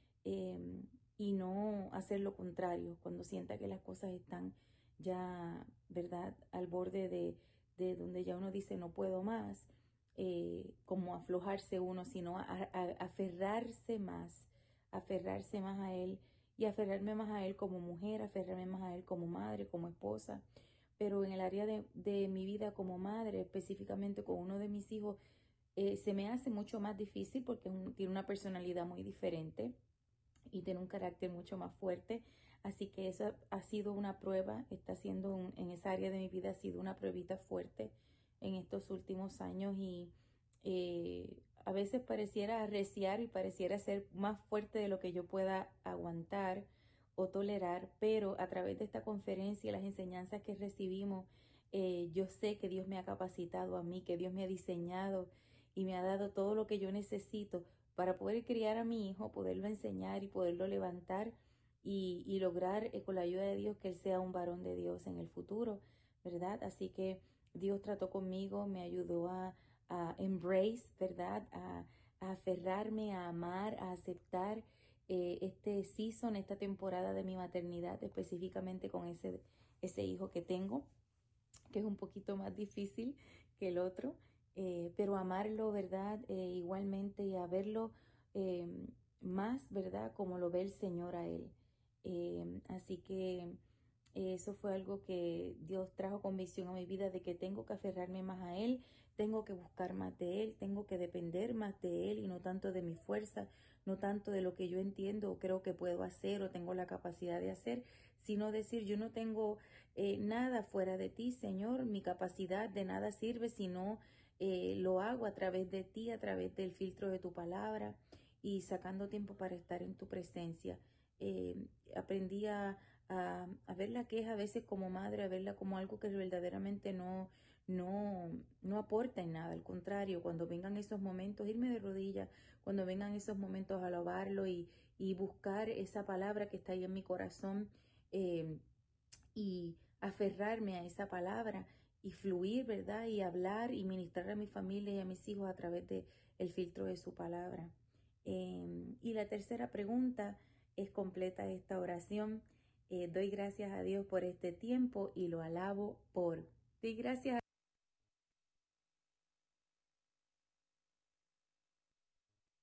eh, y no hacer lo contrario cuando sienta que las cosas están ya, ¿verdad?, al borde de, de donde ya uno dice no puedo más, eh, como aflojarse uno, sino a- a- a- aferrarse más, aferrarse más a Él y aferrarme más a Él como mujer, aferrarme más a Él como madre, como esposa, pero en el área de, de mi vida como madre, específicamente con uno de mis hijos, eh, se me hace mucho más difícil porque es un- tiene una personalidad muy diferente y tiene un carácter mucho más fuerte. Así que eso ha- ha sido una prueba, está siendo un- en esa área de mi vida ha sido una pruebita fuerte en estos últimos años y eh, a veces pareciera arreciar y pareciera ser más fuerte de lo que yo pueda aguantar o tolerar, pero a través de esta conferencia y las enseñanzas que recibimos, eh, yo sé que Dios me ha capacitado a mí, que Dios me ha diseñado y me ha dado todo lo que yo necesito para poder criar a mi hijo, poderlo enseñar y poderlo levantar y, y lograr eh, con la ayuda de Dios que él sea un varón de Dios en el futuro, ¿verdad? Así que Dios trató conmigo, me ayudó a, a embrace, ¿verdad? A, a aferrarme, a amar, a aceptar eh, este season, esta temporada de mi maternidad, específicamente con ese, ese hijo que tengo que es un poquito más difícil que el otro, eh, pero amarlo, ¿verdad? Eh, igualmente y a verlo eh, más, ¿verdad? Como lo ve el Señor a él. Eh, así que eh, eso fue algo que Dios trajo convicción a mi vida de que tengo que aferrarme más a él, tengo que buscar más de él, tengo que depender más de él y no tanto de mi fuerza, no tanto de lo que yo entiendo o creo que puedo hacer o tengo la capacidad de hacer, sino decir yo no tengo eh, nada fuera de ti, Señor, mi capacidad de nada sirve si no eh, lo hago a través de ti, a través del filtro de tu palabra y sacando tiempo para estar en tu presencia. Eh, aprendí a, a- a ver la queja a veces como madre, a verla como algo que verdaderamente no, no, no aporta en nada, al contrario, cuando vengan esos momentos, irme de rodillas, cuando vengan esos momentos, alabarlo y, y buscar esa palabra que está ahí en mi corazón. eh, y aferrarme a esa palabra y fluir, ¿verdad? Y hablar y ministrar a mi familia y a mis hijos a través de el filtro de su palabra. Eh, y la tercera pregunta es completa esta oración. Eh, doy gracias a Dios por este tiempo y lo alabo por. Doy gracias.